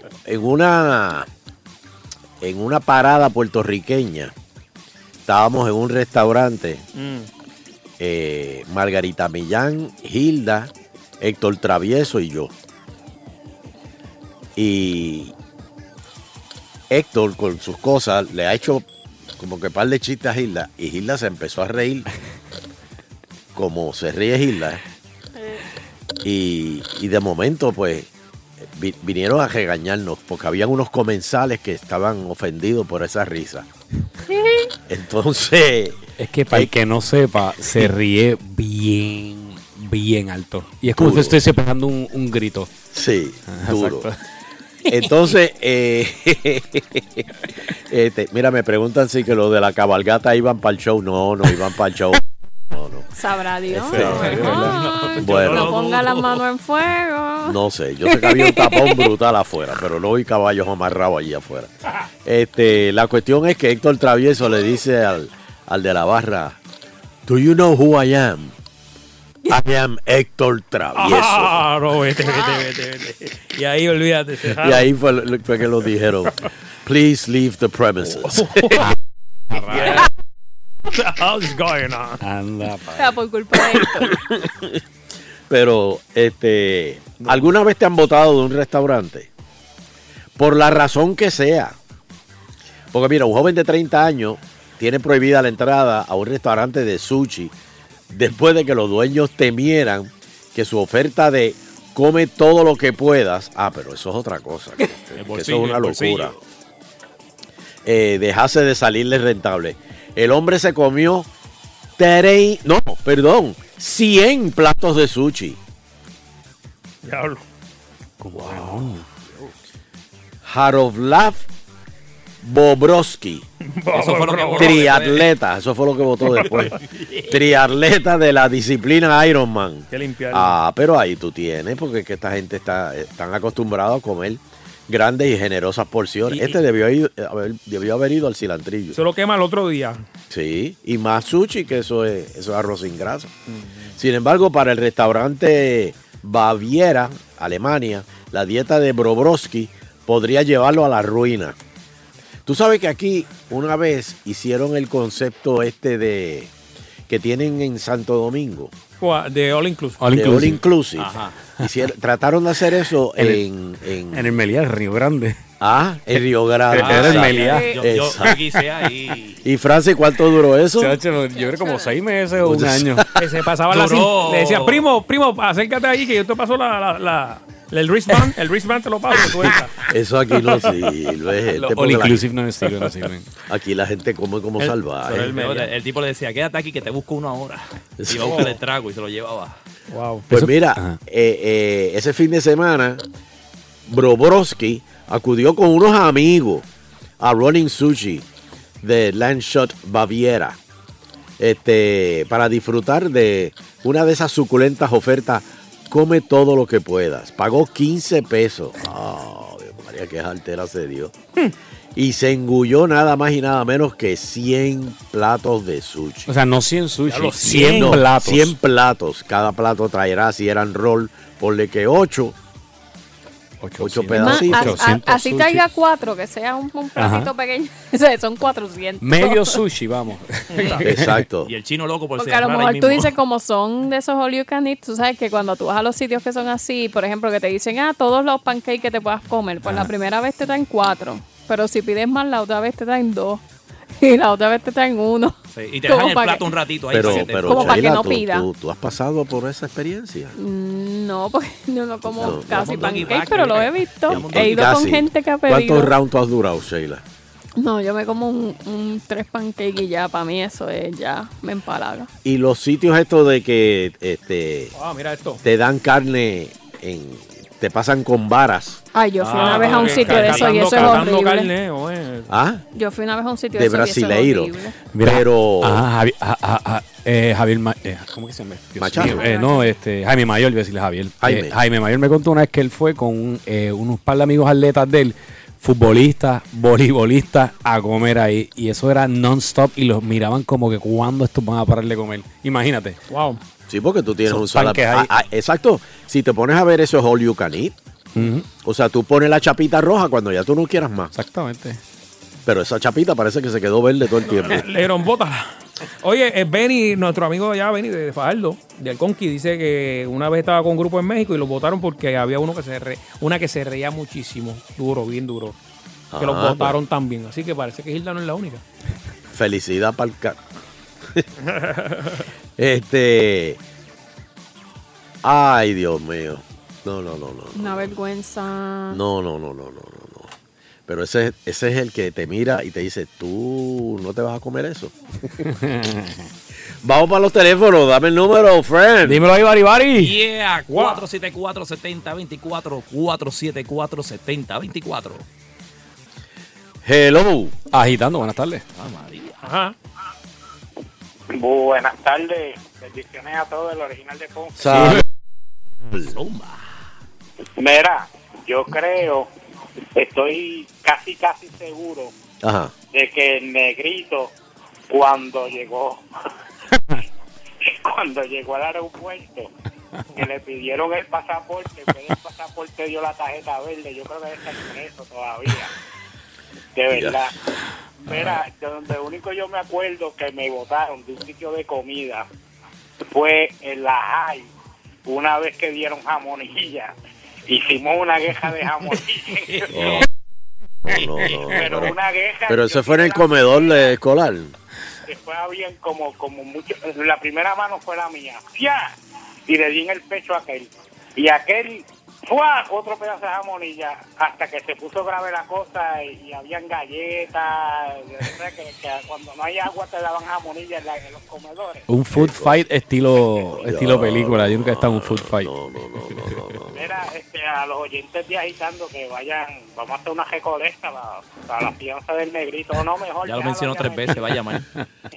en una, en una parada puertorriqueña, estábamos en un restaurante. Mm. eh, Margarita Millán, Hilda, Héctor Travieso y yo. Y Héctor con sus cosas le ha hecho como que par de chistes a Gilda y Gilda se empezó a reír como se ríe Gilda. Y, y de momento pues vi- vinieron a regañarnos porque habían unos comensales que estaban ofendidos por esa risa. Entonces, Es que para el que no sepa, se ríe bien, bien alto. Y es como Duro. si estoy separando un, un grito. sí, duro. Entonces, eh, este, mira, me preguntan si que los de la cabalgata iban para el show. No, no iban para el show. No, no. Sabrá Dios. Sí, Ay, Bueno. No ponga las manos en fuego. No sé, yo sé que había un tapón brutal afuera, pero no vi caballos amarrados allí afuera. Este, la cuestión es que Héctor Travieso le dice al, al de la barra, ¿Do you know who I am? I am Héctor Travieso. Ah, no, vete, vete, vete, vete. Y ahí olvídate. Y ahí fue, que lo dijeron, please leave the premises. How's going on? Anda, pa. O sea, por culpa de esto. Pero, este, ¿alguna vez te han votado de un restaurante? Por la razón que sea. Porque mira, un joven de 30 años tiene prohibida la entrada a un restaurante de sushi después de que los dueños temieran que su oferta de come todo lo que puedas, ah, pero eso es otra cosa, que, eso es una locura, eh, dejase de salirle rentable. El hombre se comió 30, no, perdón, 100 platos de sushi. Diablo. Jarovlav Bobrovsky, Eso fue lo que votó triatleta, eso fue lo que votó después. triatleta de la disciplina Ironman. Ah, pero ahí tú tienes, porque es que esta gente está están acostumbrados a comer grandes y generosas porciones. Y- este debió, ir- haber, debió haber ido al cilantrillo. Se lo quema el otro día. Sí, y más sushi, que eso es, eso es arroz sin grasa. Sin embargo, para el restaurante Baviera, Alemania, la dieta de Bobrovsky podría llevarlo a la ruina. Tú sabes que aquí una vez hicieron el concepto este de que tienen en Santo Domingo, De All Inclusive. All de All inclusive. Ajá. Hicieron- trataron de hacer eso En el- en, en, En el Meliá, Río Grande. ah, en Río Grande. Era el. Meliá. Yo, yo, yo quise ahí. ¿Y Francis cuánto duró eso? Chacho, yo creo como seis meses o un año. Que se pasaba la Le decía, primo, primo, acércate ahí que yo te paso la, la, la- el wristband. El wristband te lo paso. tú. Eso aquí no sirve, porque All la- inclusive no sirven, no sirven. Aquí la gente come como El- salvaje. el El, tipo le decía, quédate aquí que te busco una hora. Y iba a buscar el trago y se lo llevaba. Wow. Pues Eso- mira, eh, eh, ese fin de semana, Bobrovsky acudió con unos amigos a Running Sushi de Landshot Baviera este, para disfrutar de una de esas suculentas ofertas. Come todo lo que puedas. Pagó 15 pesos. Oh, Dios María, qué altera se dio. Y se engulló nada más y nada menos que 100 platos de sushi. O sea, no 100 sushi, los 100 100. No, platos. 100 platos. Cada plato traerá, si eran roll, ponle que 8. Ocho 800. Ma- pedacitos. a- a- 800 así sushi. traiga cuatro, que sea un, un platito Ajá. pequeño. O sea, son 400. Medio sushi, vamos. Exacto. Y el chino loco por Porque a lo mejor tú mismo. dices, como son de esos all you can eat, tú sabes que cuando tú vas a los sitios que son así, por ejemplo, que te dicen, ah, todos los pancakes que te puedas comer, pues la primera vez te traen cuatro. Pero si pides más, la otra vez te traen dos. Y la otra vez te traen uno. Sí, y te dejan el plato que- un ratito ahí. Pero, para que te- pero Como para que no pida. tú- tú has pasado por esa experiencia. Mm, No, porque yo no como No, casi pancakes, pero lo he visto. He ido con gente que ha ¿Cuántos pedido. rounds tú has durado, Sheila? No, yo me como un, un tres pancakes y ya, para mí eso es ya, me empalaga. Y los sitios estos de que este, Ah, mira esto. te dan carne, en, te pasan con varas. Ay, yo fui Ah, una vez a un sitio de eso y eso es horrible. carne. ¿Ah? Yo fui una vez a un sitio De de, eso y eso es brasileiro. horrible. Pero Ah, Javi- ah, ah, ah, eh, Javier Ma- eh, ¿Cómo que se llama? Dios Machado. eh, no, este, Jaime Mayor, voy a decirle Javier. Jaime. Eh, Jaime Mayor me contó una vez que él fue con un, eh, unos par de amigos atletas de él, futbolistas, voleibolistas, a comer ahí. Y eso era non-stop y los miraban como que cuando estos van a parar de comer. Imagínate. Wow. Sí, porque tú tienes Esos un sala. panques ahí. Ah, ah, exacto. Si te pones a ver eso es all you can eat. O sea, tú pones la chapita roja cuando ya tú no quieras más. Exactamente. Pero esa chapita parece que se quedó verde todo el tiempo. Le dieron bota. Oye, eh, Benny, nuestro amigo allá, Benny de Fajardo, del Conqui, dice que una vez estaba con un grupo en México y lo votaron porque había uno que se re- una que se reía muchísimo, duro, bien duro. que los Ah, votaron también. Así que parece que Hilda no es la única. Felicidad para el Este. Ay, Dios mío. No, no, no, no. Una vergüenza. No, no, no, no, no, no, no. Pero ese, ese es el que te mira y te dice, tú no te vas a comer eso. Vamos para los teléfonos, dame el número, friend. Dímelo ahí, Bari Bari. Yeah, 474-7024, 474-7024. Hello. Agitando, buenas tardes. Ah, María. Ajá. Buenas tardes, bendiciones a todos, el original de Ponce. Sal-. Mira, yo creo, estoy casi, casi seguro Ajá. de que el negrito, cuando llegó, cuando llegó al aeropuerto, que le pidieron el pasaporte, en vez del pasaporte dio la tarjeta verde, yo creo que está en eso todavía. De verdad. Mira, de donde único yo me acuerdo que me votaron de un sitio de comida fue en la High, una vez que dieron jamonilla. Hicimos una queja de jamonilla. No, no, no, pero pero, una queja. pero eso fue en el comedor de escolar. Después habían como, como mucho. La primera mano fue la mía. ¡Fia! Y le di en el pecho a aquel. Y aquel. ¡Fua! Otro pedazo de jamonilla. Hasta que se puso grave la cosa y, y habían galletas. que, que cuando no hay agua te daban jamonilla en, la- en los comedores. Un food fight estilo, estilo película. Yo nunca he estado en un food fight. No, no, no, no, no, no. Mira, este, a los oyentes de agitando que vayan, vamos a hacer una recolecta para, para la fianza del negrito, o no mejor. Ya lo mencionó ya tres veces, va a llamar.